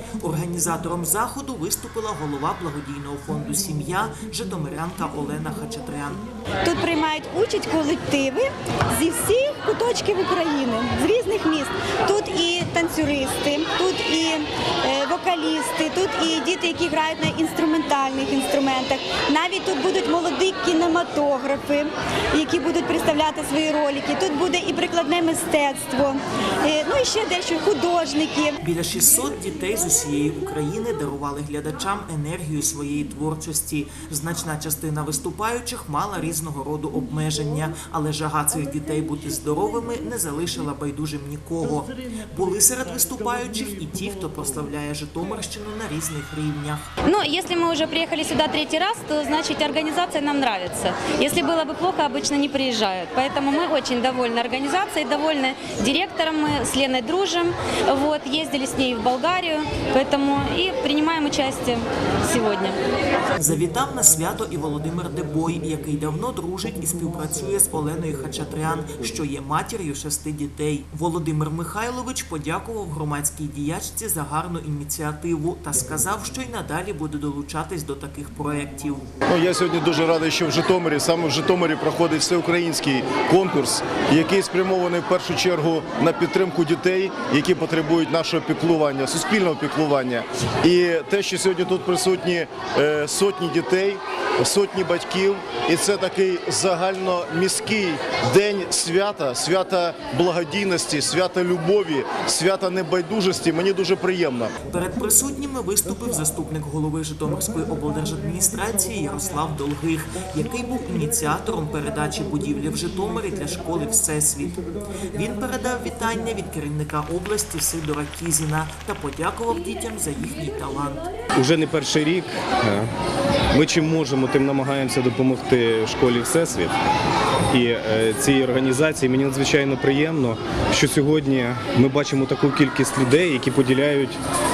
Організатором заходу виступила голова благодійного фонду Сім'я Житомирянка Олена Хачатрян. Тут приймають участь колективи зі всіх куточків України, з різних міст. Тут і танцюристи, тут і вокалісти, тут і діти, які грають на інструментальних інструментах. Навіть тут будуть молоді кінематографи, які будуть представляти свої ролики. Тут буде і прикладне мистецтво, е, ну і ще дещо художники. Біля 600 дітей з усієї України дарували глядачам енергію своєї творчості. Значна частина виступаючих мала різного роду обмеження, але жага цих дітей бути здоровими не залишила байдужим нікого. Були серед виступаючих і ті, хто прославляє Житомирщину на різних рівнях. Ну, якщо ми вже приїхали сюди третій раз, то значить організація нам подобається. Якщо було б плохо, обычно не приїжджають. Тому ми дуже довольні організацією, довольні директором. Ми з Леною дружимо. Вот, їздили з нею в Болгарію, тому і приймаємо участь сьогодні. Завітав на свято і Володимир Дебой, який давно дружить і співпрацює з Оленою Хачатрян, що є матір'ю шести дітей. Володимир Михайлович подякував громадській діячці за гарну ініціативу та сказав, що й надалі буде долучатись до таких проєктів. Ну, я сьогодні дуже радий, що в Житомирі, саме в Житомирі проходить всеукраїнський конкурс, який спрямований в першу чергу на підтримку дітей, які потребують нашого піклування, суспільного піклування. І те, що сьогодні тут присутні е, сотні дітей, сотні батьків, і це такий загальноміський день свята, свята благодійності, свята любові, свята небайдужості. Мені дуже приємно. Перед присутніми виступив заступник голови Житомирської облдержадміністрації Ярослав Долгих, який був ініціатором передачі будівлі в Житомирі для школи Всесвіт. Він передав вітання від керівника області Сидора Кізіна та подякував дітям за їхній талант. Уже не перший рік е, ми чим можемо, тим намагаємося допомогти школі Всесвіт. І е, цій організації мені надзвичайно приємно, що сьогодні ми бачимо таку кількість людей, які поділяють